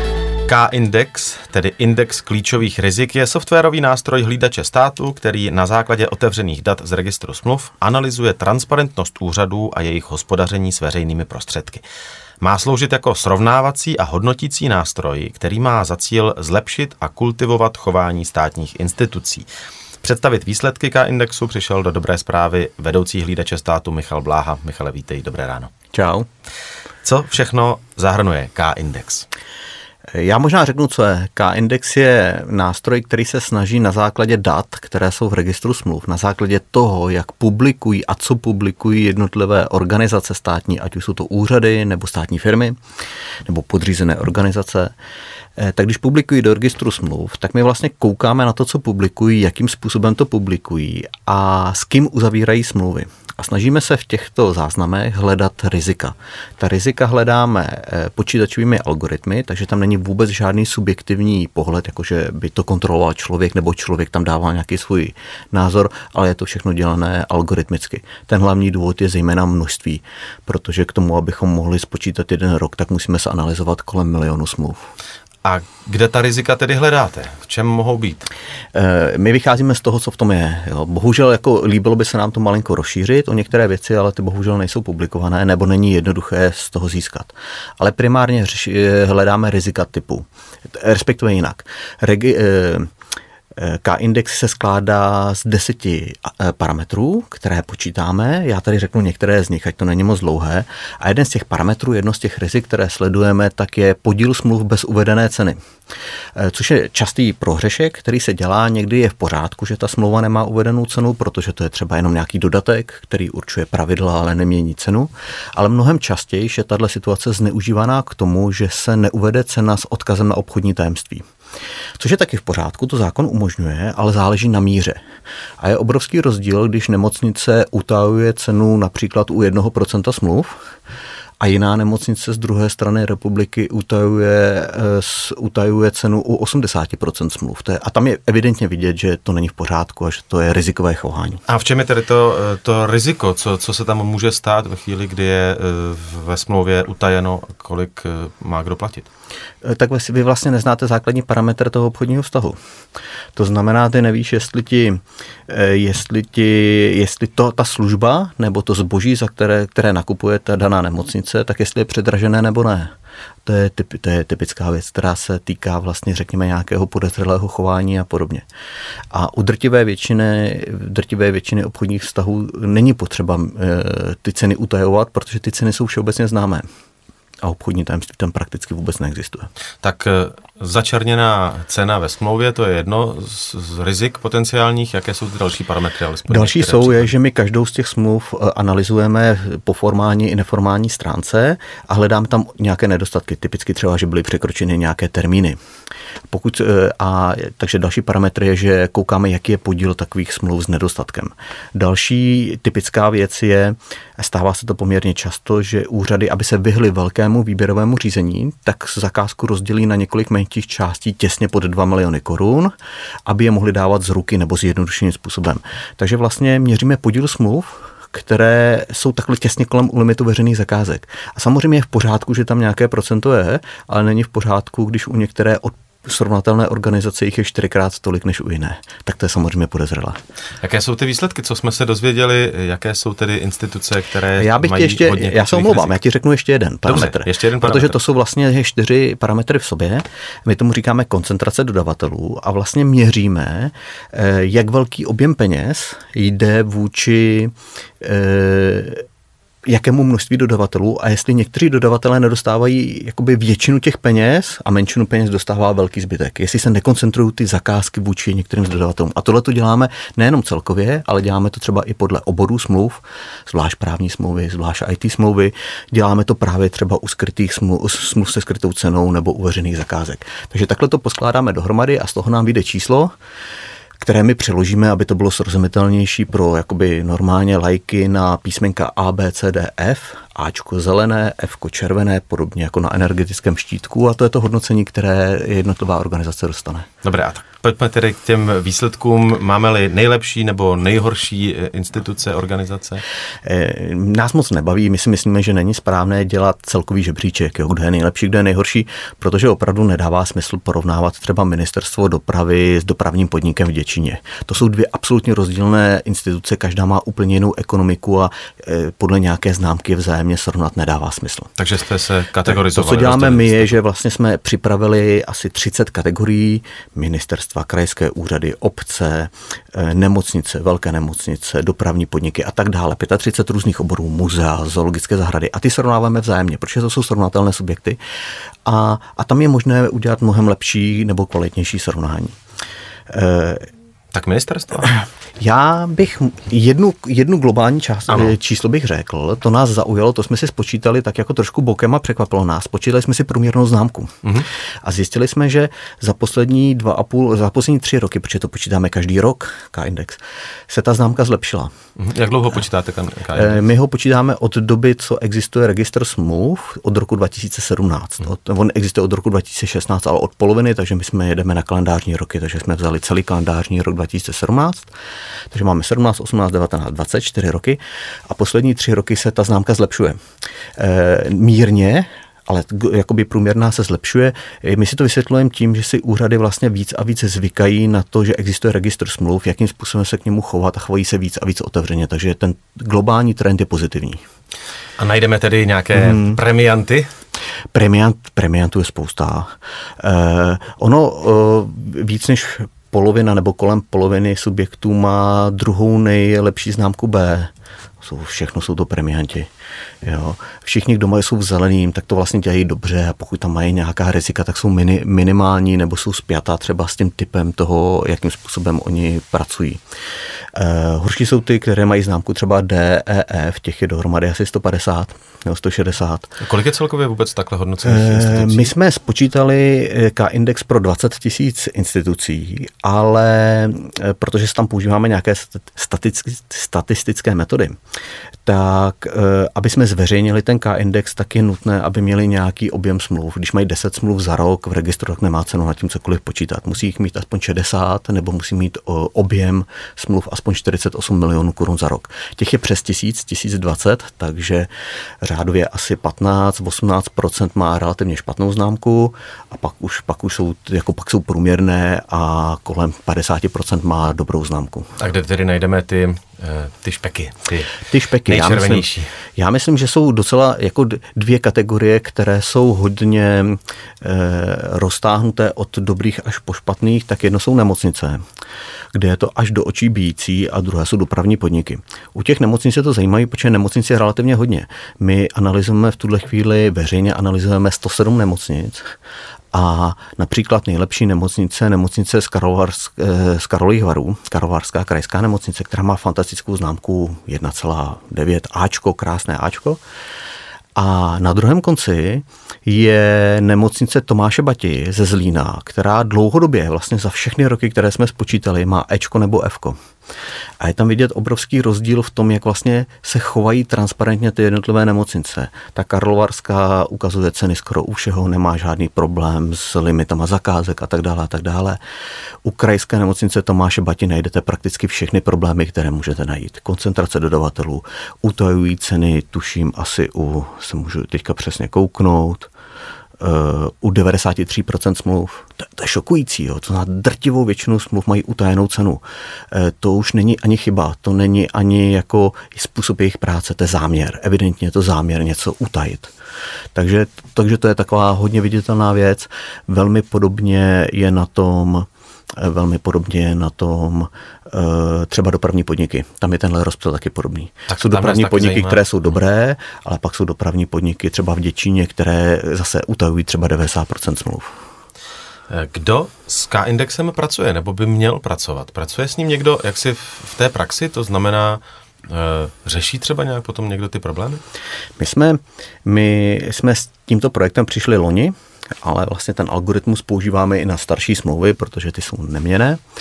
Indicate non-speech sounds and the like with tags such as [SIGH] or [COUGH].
K-index, tedy index klíčových rizik, je softwarový nástroj hlídače státu, který na základě otevřených dat z registru smluv analyzuje transparentnost úřadů a jejich hospodaření s veřejnými prostředky. Má sloužit jako srovnávací a hodnotící nástroj, který má za cíl zlepšit a kultivovat chování státních institucí. Představit výsledky K-indexu přišel do dobré zprávy vedoucí hlídače státu Michal Bláha. Michale, vítej, dobré ráno. Čau. Co všechno zahrnuje K-index? Já možná řeknu, co je. K-index je nástroj, který se snaží na základě dat, které jsou v registru smluv, na základě toho, jak publikují a co publikují jednotlivé organizace státní, ať už jsou to úřady nebo státní firmy nebo podřízené organizace, eh, tak když publikují do registru smluv, tak my vlastně koukáme na to, co publikují, jakým způsobem to publikují a s kým uzavírají smlouvy. A snažíme se v těchto záznamech hledat rizika. Ta rizika hledáme eh, počítačovými algoritmy, takže tam není vůbec žádný subjektivní pohled, jakože by to kontroloval člověk nebo člověk tam dává nějaký svůj názor, ale je to všechno dělané algoritmicky. Ten hlavní důvod je zejména množství, protože k tomu, abychom mohli spočítat jeden rok, tak musíme se analyzovat kolem milionu smluv. A kde ta rizika tedy hledáte? V čem mohou být? Eh, my vycházíme z toho, co v tom je. Jo. Bohužel jako líbilo by se nám to malinko rozšířit o některé věci, ale ty bohužel nejsou publikované nebo není jednoduché z toho získat. Ale primárně eh, hledáme rizika typu, respektive jinak. Regi, eh, K-index se skládá z deseti eh, parametrů, které počítáme. Já tady řeknu některé z nich, ať to není moc dlouhé. A jeden z těch parametrů, jedno z těch rizik, které sledujeme, tak je podíl smluv bez uvedené ceny. Eh, což je častý prohřešek, který se dělá. Někdy je v pořádku, že ta smlouva nemá uvedenou cenu, protože to je třeba jenom nějaký dodatek, který určuje pravidla, ale nemění cenu. Ale mnohem častěji je tahle situace zneužívaná k tomu, že se neuvede cena s odkazem na obchodní tajemství. Což je taky v pořádku, to zákon umožňuje, ale záleží na míře. A je obrovský rozdíl, když nemocnice utajuje cenu například u 1% smluv, a jiná nemocnice z druhé strany republiky utajuje, eh, utajuje cenu u 80% smluv. To je, a tam je evidentně vidět, že to není v pořádku a že to je rizikové chování. A v čem je tedy to, eh, to riziko? Co, co se tam může stát ve chvíli, kdy je eh, ve smlouvě utajeno, kolik má kdo platit? Tak vy vlastně neznáte základní parametr toho obchodního vztahu. To znamená, ty nevíš, jestli ti, jestli ti, jestli to ta služba nebo to zboží, za které, které nakupuje ta daná nemocnice, nemocnice, tak jestli je předražené nebo ne. To je, typ, to je typická věc, která se týká vlastně, řekněme, nějakého podezřelého chování a podobně. A u drtivé většiny, drtivé většiny obchodních vztahů není potřeba e, ty ceny utajovat, protože ty ceny jsou všeobecně známé a obchodní tajemství tam prakticky vůbec neexistuje. Tak eh, začerněná cena ve smlouvě, to je jedno z, z rizik potenciálních, jaké jsou ty další parametry? Další jsou, příklad? je, že my každou z těch smluv eh, analyzujeme po formální i neformální stránce a hledáme tam nějaké nedostatky, typicky třeba, že byly překročeny nějaké termíny. Pokud, eh, a, takže další parametr je, že koukáme, jaký je podíl takových smluv s nedostatkem. Další typická věc je, stává se to poměrně často, že úřady, aby se vyhly velkému výběrovému řízení, tak zakázku rozdělí na několik menších částí těsně pod 2 miliony korun, aby je mohli dávat z ruky nebo zjednodušeným způsobem. Takže vlastně měříme podíl smluv, které jsou takhle těsně kolem limitu veřejných zakázek. A samozřejmě je v pořádku, že tam nějaké procento je, ale není v pořádku, když u některé od srovnatelné organizace jich je čtyřikrát tolik než u jiné. Tak to je samozřejmě podezřelé. Jaké jsou ty výsledky, co jsme se dozvěděli, jaké jsou tedy instituce, které já bych mají ještě, hodně Já se omlouvám, já ti řeknu ještě jeden parametr. Dobře, ještě jeden parametr. Protože to jsou vlastně čtyři parametry v sobě. My tomu říkáme koncentrace dodavatelů a vlastně měříme, eh, jak velký objem peněz jde vůči eh, jakému množství dodavatelů a jestli někteří dodavatelé nedostávají jakoby většinu těch peněz a menšinu peněz dostává velký zbytek. Jestli se nekoncentrují ty zakázky vůči některým z dodavatelům. A tohle to děláme nejenom celkově, ale děláme to třeba i podle oborů smluv, zvlášť právní smlouvy, zvlášť IT smlouvy. Děláme to právě třeba u skrytých smluv, smluv se skrytou cenou nebo u veřejných zakázek. Takže takhle to poskládáme dohromady a z toho nám vyjde číslo, které my přeložíme, aby to bylo srozumitelnější pro jakoby normálně lajky na písmenka A, B, C, D, F Ačko zelené, F červené, podobně jako na energetickém štítku a to je to hodnocení, které jednotlivá organizace dostane. Dobrá, tak pojďme tedy k těm výsledkům. Máme-li nejlepší nebo nejhorší eh, instituce, organizace? Eh, nás moc nebaví, my si myslíme, že není správné dělat celkový žebříček, jo, kdo je nejlepší, kdo je nejhorší, protože opravdu nedává smysl porovnávat třeba ministerstvo dopravy s dopravním podnikem v Děčíně. To jsou dvě absolutně rozdílné instituce, každá má úplně jinou ekonomiku a eh, podle nějaké známky vzájemně srovnat nedává smysl. Takže jste se kategorizovali. To, co děláme my, je, že vlastně jsme připravili asi 30 kategorií ministerstva krajské úřady, obce, eh, nemocnice, velké nemocnice, dopravní podniky a tak dále. 35 různých oborů, muzea, zoologické zahrady a ty srovnáváme vzájemně, protože to jsou srovnatelné subjekty a, a tam je možné udělat mnohem lepší nebo kvalitnější srovnání. Eh, tak ministerstva? [CLEARS THROAT] Já bych jednu, jednu globální část, ano. číslo bych řekl, to nás zaujalo, to jsme si spočítali tak jako trošku bokem a překvapilo nás. Spočítali jsme si průměrnou známku uh-huh. a zjistili jsme, že za poslední dva a půl, za poslední tři roky, protože to počítáme každý rok, K-index, se ta známka zlepšila. Uh-huh. Jak dlouho počítáte K-index? Eh, my ho počítáme od doby, co existuje registr smluv, od roku 2017. Uh-huh. Od, on existuje od roku 2016, ale od poloviny, takže my jsme jedeme na kalendářní roky, takže jsme vzali celý kalendářní rok 2017 takže máme 17, 18, 19, 24 roky a poslední tři roky se ta známka zlepšuje. E, mírně, ale jakoby průměrná se zlepšuje. My si to vysvětlujeme tím, že si úřady vlastně víc a víc zvykají na to, že existuje registr smluv, jakým způsobem se k němu chovat a chovají se víc a víc otevřeně. Takže ten globální trend je pozitivní. A najdeme tedy nějaké hmm. premianty? Premiant, premiantů je spousta. Eh, ono eh, víc než polovina nebo kolem poloviny subjektů má druhou nejlepší známku B. Jsou, všechno jsou to premianti. Jo. Všichni, kdo mají, jsou v zeleným, tak to vlastně dělají dobře a pokud tam mají nějaká rizika, tak jsou mini, minimální nebo jsou spjatá třeba s tím typem toho, jakým způsobem oni pracují. Uh, horší jsou ty, které mají známku třeba D, E, těch je dohromady asi 150 nebo 160. A kolik je celkově vůbec takhle hodnocených uh, My jsme spočítali eh, K-index pro 20 tisíc institucí, ale protože tam používáme nějaké statistické metody, tak aby jsme zveřejnili ten K-index, tak je nutné, aby měli nějaký objem smluv. Když mají 10 smluv za rok v registru, tak nemá cenu na tím cokoliv počítat. Musí jich mít aspoň 60 nebo musí mít objem smluv aspoň 48 milionů korun za rok. Těch je přes 1000, 1020, takže řádově asi 15-18% má relativně špatnou známku a pak už, pak už jsou, jako pak jsou průměrné a kolem 50% má dobrou známku. A kde tedy najdeme ty Eh, ty špeky, ty, ty špeky, já myslím, já myslím, že jsou docela jako dvě kategorie, které jsou hodně e, roztáhnuté od dobrých až po špatných, tak jedno jsou nemocnice, kde je to až do očí bíjící a druhé jsou dopravní podniky. U těch nemocnic je to zajímavé, protože nemocnic je relativně hodně. My analyzujeme v tuhle chvíli, veřejně analyzujeme 107 nemocnic a například nejlepší nemocnice, nemocnice z, Karlovarsk, eh, z Karlových varů, Karlovarská krajská nemocnice, která má fantastickou známku 1,9 Ačko, krásné Ačko. A na druhém konci je nemocnice Tomáše Bati ze Zlína, která dlouhodobě, vlastně za všechny roky, které jsme spočítali, má Ečko nebo Fko. A je tam vidět obrovský rozdíl v tom, jak vlastně se chovají transparentně ty jednotlivé nemocnice. Ta Karlovarská ukazuje ceny skoro u všeho, nemá žádný problém s limitama zakázek a tak dále a tak dále. U krajské nemocnice Tomáše Bati najdete prakticky všechny problémy, které můžete najít. Koncentrace dodavatelů, utajují ceny, tuším asi u, se můžu teďka přesně kouknout, u 93% smluv. To, to je šokující, jo. to na drtivou většinu smluv mají utajenou cenu. E, to už není ani chyba, to není ani jako způsob jejich práce, to je záměr. Evidentně je to záměr něco utajit. Takže, takže to je taková hodně viditelná věc. Velmi podobně je na tom velmi podobně na tom eh, třeba dopravní podniky. Tam je tenhle rozptyl taky podobný. Tak jsou dopravní podniky, zajímá. které jsou dobré, ale pak jsou dopravní podniky třeba v Děčíně, které zase utajují třeba 90% smluv. Eh, kdo s K-indexem pracuje, nebo by měl pracovat? Pracuje s ním někdo jaksi v té praxi, to znamená, řeší třeba nějak potom někdo ty problémy? My jsme, my jsme s tímto projektem přišli loni, ale vlastně ten algoritmus používáme i na starší smlouvy, protože ty jsou neměné.